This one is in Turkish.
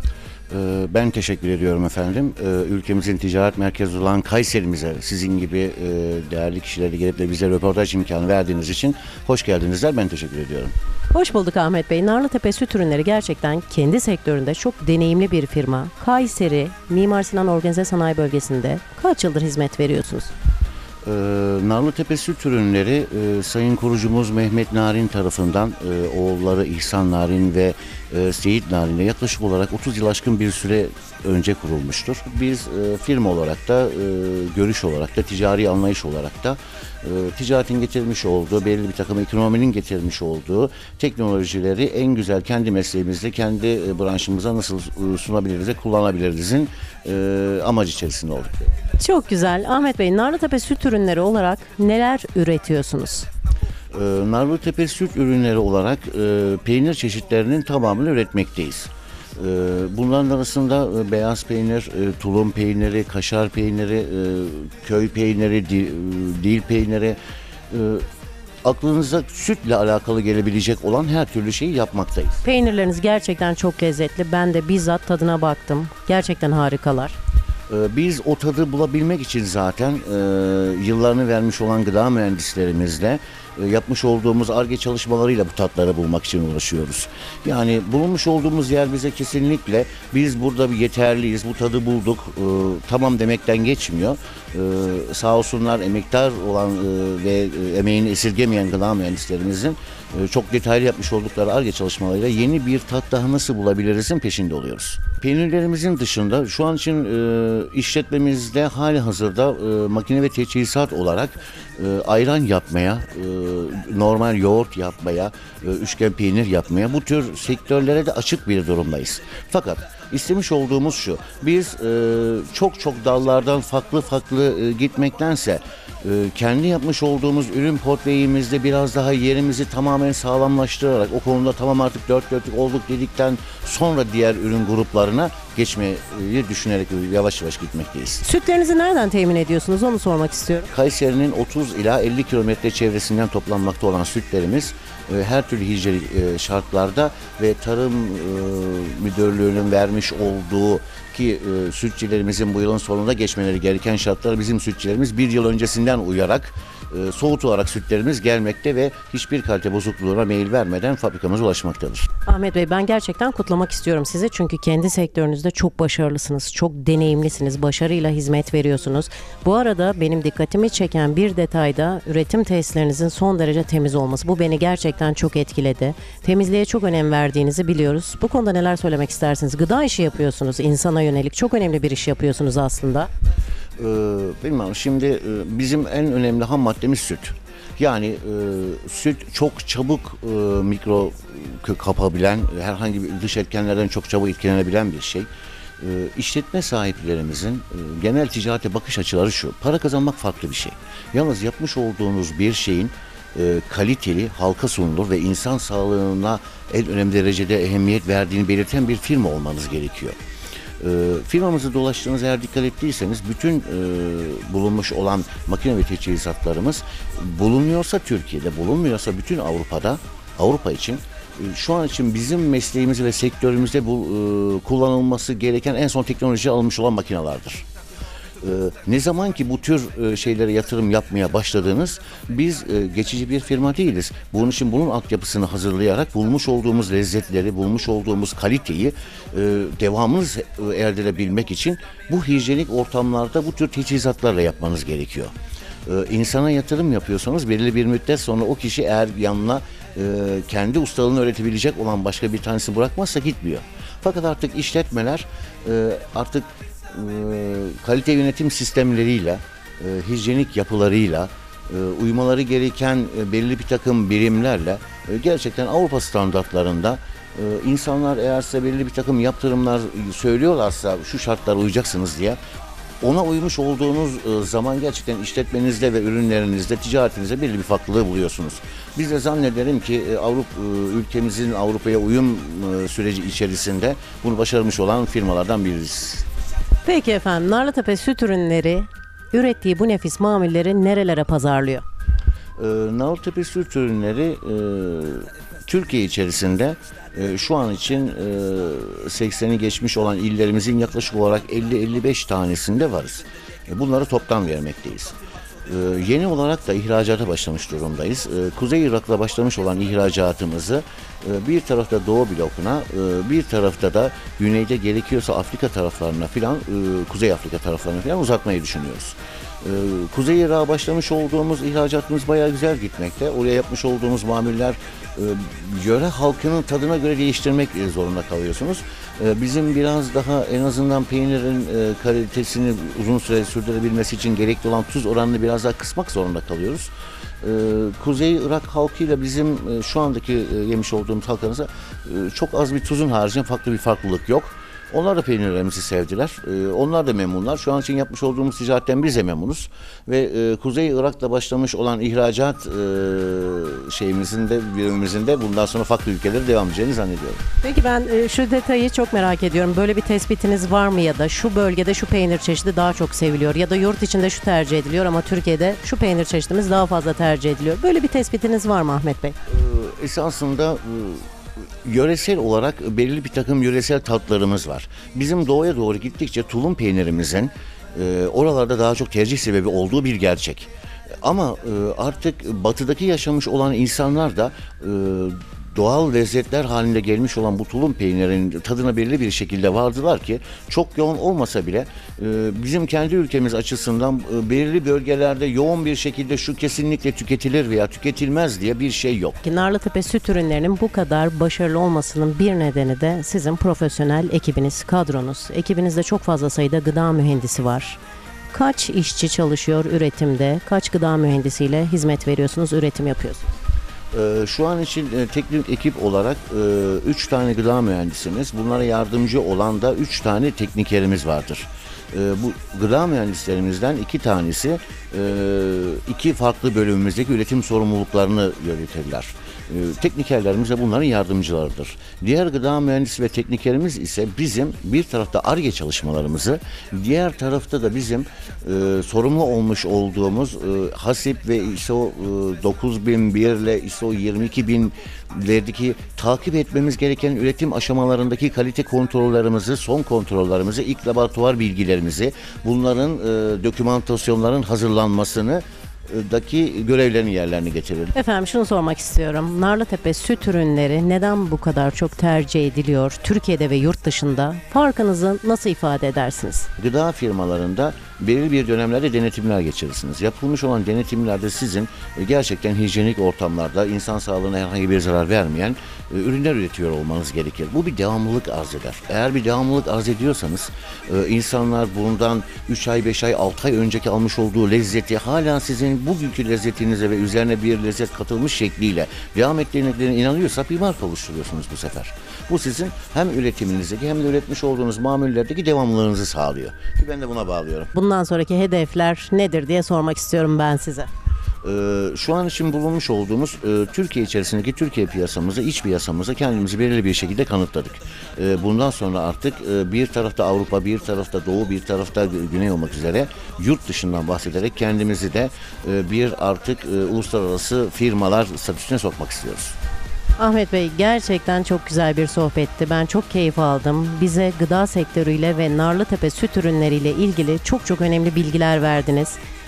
Ee, Ben teşekkür ediyorum efendim. Ee, Ülkemizin ticaret merkezi olan Kayserimize sizin gibi e, değerli kişileri gelip de bize röportaj imkanı verdiğiniz için hoş geldinizler. Ben teşekkür ediyorum. Hoş bulduk Ahmet Bey. Narlıtepe Süt Ürünleri gerçekten kendi sektöründe çok deneyimli bir firma. Kayseri, Mimar Sinan Organize Sanayi Bölgesi'nde kaç yıldır hizmet veriyorsunuz? Ee, Narlıtepe Süt Ürünleri e, Sayın Kurucumuz Mehmet Narin tarafından e, oğulları İhsan Narin ve e, Seyit Narin'le yaklaşık olarak 30 yıl aşkın bir süre önce kurulmuştur. Biz e, firma olarak da, e, görüş olarak da, ticari anlayış olarak da e, ticaretin getirmiş olduğu, belli bir takım ekonominin getirmiş olduğu teknolojileri en güzel kendi mesleğimizde, kendi e, branşımıza nasıl sunabiliriz ve kullanabilirizin e, amacı içerisinde olduk. Çok güzel. Ahmet Bey, Narlıtepe Süt Ürünleri olarak neler üretiyorsunuz? E, Narlıtepe süt ürünleri olarak e, peynir çeşitlerinin tamamını üretmekteyiz. E, bunların arasında e, beyaz peynir, e, tulum peyniri, kaşar peyniri, e, köy peyniri, di, e, dil peyniri, e, aklınıza sütle alakalı gelebilecek olan her türlü şeyi yapmaktayız. Peynirleriniz gerçekten çok lezzetli. Ben de bizzat tadına baktım. Gerçekten harikalar. Ee, Biz o tadı bulabilmek için zaten e, yıllarını vermiş olan gıda mühendislerimizle e, yapmış olduğumuz ARGE çalışmalarıyla bu tatları bulmak için uğraşıyoruz. Yani bulunmuş olduğumuz yer bize kesinlikle biz burada bir yeterliyiz, bu tadı bulduk, e, tamam demekten geçmiyor. E, Sağ olsunlar emektar olan e, ve e, emeğini esirgemeyen gıda mühendislerimizin e, çok detaylı yapmış oldukları ARGE çalışmalarıyla yeni bir tat daha nasıl bulabilirizin peşinde oluyoruz. Peynirlerimizin dışında şu an için e, işletmemizde hali hazırda e, makine ve teçhizat olarak e, ayran yapmaya, e, normal yoğurt yapmaya, e, üçgen peynir yapmaya bu tür sektörlere de açık bir durumdayız. Fakat istemiş olduğumuz şu, biz e, çok çok dallardan farklı farklı e, gitmektense e, kendi yapmış olduğumuz ürün portföyümüzde biraz daha yerimizi tamamen sağlamlaştırarak o konuda tamam artık dört dörtlük olduk dedikten sonra diğer ürün gruplarına geçmeyi düşünerek yavaş yavaş gitmekteyiz. Sütlerinizi nereden temin ediyorsunuz onu sormak istiyorum. Kayseri'nin 30 ila 50 kilometre çevresinden toplanmakta olan sütlerimiz her türlü hijyenik e, şartlarda ve Tarım e, Müdürlüğü'nün vermiş olduğu ki e, sütçilerimizin bu yılın sonunda geçmeleri gereken şartlar bizim sütçilerimiz bir yıl öncesinden uyarak e, soğutularak sütlerimiz gelmekte ve hiçbir kalite bozukluğuna meyil vermeden fabrikamıza ulaşmaktadır. Ahmet Bey ben gerçekten kutlamak istiyorum sizi çünkü kendi sektörünüzde çok başarılısınız, çok deneyimlisiniz, başarıyla hizmet veriyorsunuz. Bu arada benim dikkatimi çeken bir detayda üretim tesislerinizin son derece temiz olması. Bu beni gerçekten çok etkiledi. Temizliğe çok önem verdiğinizi biliyoruz. Bu konuda neler söylemek istersiniz? Gıda işi yapıyorsunuz, insana yönelik çok önemli bir iş yapıyorsunuz aslında. Ee, bilmem şimdi e, bizim en önemli ham maddemiz süt. Yani e, süt çok çabuk e, mikro kapabilen, herhangi bir dış etkenlerden çok çabuk etkilenebilen bir şey. E, işletme sahiplerimizin e, genel ticarete bakış açıları şu. Para kazanmak farklı bir şey. Yalnız yapmış olduğunuz bir şeyin e, kaliteli, halka sunulur ve insan sağlığına en önemli derecede ehemmiyet verdiğini belirten bir firma olmanız gerekiyor. E, firmamızı dolaştığınız eğer dikkat ettiyseniz bütün e, bulunmuş olan makine ve teçhizatlarımız bulunuyorsa Türkiye'de, bulunmuyorsa bütün Avrupa'da, Avrupa için e, şu an için bizim mesleğimizi ve sektörümüzde bu e, kullanılması gereken en son teknoloji almış olan makinelerdir. Ee, ne zaman ki bu tür e, şeylere yatırım yapmaya başladınız, biz e, geçici bir firma değiliz. Bunun için bunun altyapısını hazırlayarak bulmuş olduğumuz lezzetleri, bulmuş olduğumuz kaliteyi e, devamını e, erdirebilmek için bu hijyenik ortamlarda bu tür teçhizatlarla yapmanız gerekiyor. Ee, insana yatırım yapıyorsanız belirli bir müddet sonra o kişi eğer yanına e, kendi ustalığını öğretebilecek olan başka bir tanesi bırakmazsa gitmiyor. Fakat artık işletmeler e, artık e, kalite yönetim sistemleriyle, e, hijyenik yapılarıyla, e, uymaları gereken e, belirli bir takım birimlerle e, gerçekten Avrupa standartlarında e, insanlar eğer size belirli bir takım yaptırımlar söylüyorlarsa şu şartlara uyacaksınız diye ona uymuş olduğunuz e, zaman gerçekten işletmenizde ve ürünlerinizde, ticaretinizde belli bir farklılığı buluyorsunuz. Biz de zannederim ki e, Avrupa e, ülkemizin Avrupa'ya uyum e, süreci içerisinde bunu başarmış olan firmalardan biriyiz. Peki efendim Narlıtepe Süt Ürünleri ürettiği bu nefis mamulleri nerelere pazarlıyor? E, Naltepe Süt Ürünleri e, Türkiye içerisinde e, şu an için e, 80'i geçmiş olan illerimizin yaklaşık olarak 50-55 tanesinde varız. E, bunları toptan vermekteyiz. E, yeni olarak da ihracata başlamış durumdayız. E, Kuzey Irak'la başlamış olan ihracatımızı e, bir tarafta Doğu blokuna, e, bir tarafta da güneyde gerekiyorsa Afrika taraflarına filan, e, Kuzey Afrika taraflarına filan uzatmayı düşünüyoruz. Ee, Kuzey Irak'a başlamış olduğumuz ihracatımız bayağı güzel gitmekte. Oraya yapmış olduğumuz mamuller e, yöre halkının tadına göre değiştirmek e, zorunda kalıyorsunuz. E, bizim biraz daha en azından peynirin kalitesini uzun süre sürdürebilmesi için gerekli olan tuz oranını biraz daha kısmak zorunda kalıyoruz. Kuzey Irak halkıyla bizim şu andaki yemiş olduğumuz halkımıza e, çok az bir tuzun haricinde farklı bir farklılık yok. Onlar da peynirlerimizi sevdiler. Ee, onlar da memnunlar. Şu an için yapmış olduğumuz ticaretten biz de memnunuz. Ve e, Kuzey Irak'ta başlamış olan ihracat e, şeyimizin de birimimizin de bundan sonra farklı ülkelere devam edeceğini zannediyorum. Peki ben e, şu detayı çok merak ediyorum. Böyle bir tespitiniz var mı ya da şu bölgede şu peynir çeşidi daha çok seviliyor ya da yurt içinde şu tercih ediliyor ama Türkiye'de şu peynir çeşidimiz daha fazla tercih ediliyor. Böyle bir tespitiniz var mı Ahmet Bey? Ee, esasında e, yöresel olarak belirli bir takım yöresel tatlarımız var. Bizim doğuya doğru gittikçe tulum peynirimizin e, oralarda daha çok tercih sebebi olduğu bir gerçek. Ama e, artık batıdaki yaşamış olan insanlar da e, doğal lezzetler halinde gelmiş olan bu tulum peynirinin tadına belli bir şekilde vardılar ki çok yoğun olmasa bile e, bizim kendi ülkemiz açısından e, belirli bölgelerde yoğun bir şekilde şu kesinlikle tüketilir veya tüketilmez diye bir şey yok. Narlıtepe süt ürünlerinin bu kadar başarılı olmasının bir nedeni de sizin profesyonel ekibiniz, kadronuz. Ekibinizde çok fazla sayıda gıda mühendisi var. Kaç işçi çalışıyor üretimde? Kaç gıda mühendisiyle hizmet veriyorsunuz, üretim yapıyorsunuz? Ee, Şu an için e, teknik ekip olarak 3 tane gıda mühendisimiz, bunlara yardımcı olan da 3 tane teknikerimiz vardır. Ee, Bu gıda mühendislerimizden iki tanesi e, iki farklı bölümümüzdeki üretim sorumluluklarını yönetirler. Ee, Teknikerlerimiz de bunların yardımcılarıdır. Diğer gıda mühendisi ve teknikerimiz ise bizim bir tarafta ARGE çalışmalarımızı, diğer tarafta da bizim e, sorumlu olmuş olduğumuz e, HASIP ve ISO e, 9001 ile ISO 22000'lerdeki takip etmemiz gereken üretim aşamalarındaki kalite kontrollerimizi, son kontrollerimizi, ilk laboratuvar bilgilerimizi, bunların e, dokümantasyonların hazırlanmasını daki görevlerini yerlerine getirir. Efendim şunu sormak istiyorum. Narlıtepe süt ürünleri neden bu kadar çok tercih ediliyor Türkiye'de ve yurt dışında? Farkınızı nasıl ifade edersiniz? gıda firmalarında belirli bir dönemlerde denetimler geçirirsiniz. Yapılmış olan denetimlerde sizin e, gerçekten hijyenik ortamlarda insan sağlığına herhangi bir zarar vermeyen e, ürünler üretiyor olmanız gerekir. Bu bir devamlılık arz eder. Eğer bir devamlılık arz ediyorsanız e, insanlar bundan 3 ay, 5 ay, 6 ay önceki almış olduğu lezzeti hala sizin bugünkü lezzetinize ve üzerine bir lezzet katılmış şekliyle devam ettiğine inanıyorsa bir marka oluşturuyorsunuz bu sefer. Bu sizin hem üretiminizdeki hem de üretmiş olduğunuz mamullerdeki devamlılığınızı sağlıyor. Ki ben de buna bağlıyorum. Bundan sonraki hedefler nedir diye sormak istiyorum ben size. Ee, şu an için bulunmuş olduğumuz e, Türkiye içerisindeki Türkiye piyasamızı, iç piyasamızı kendimizi belirli bir şekilde kanıtladık. Ee, bundan sonra artık e, bir tarafta Avrupa, bir tarafta Doğu, bir tarafta Güney olmak üzere yurt dışından bahsederek kendimizi de e, bir artık uluslararası firmalar statüsüne sokmak istiyoruz. Ahmet Bey gerçekten çok güzel bir sohbetti. Ben çok keyif aldım. Bize gıda sektörüyle ve Narlıtepe süt ürünleriyle ilgili çok çok önemli bilgiler verdiniz.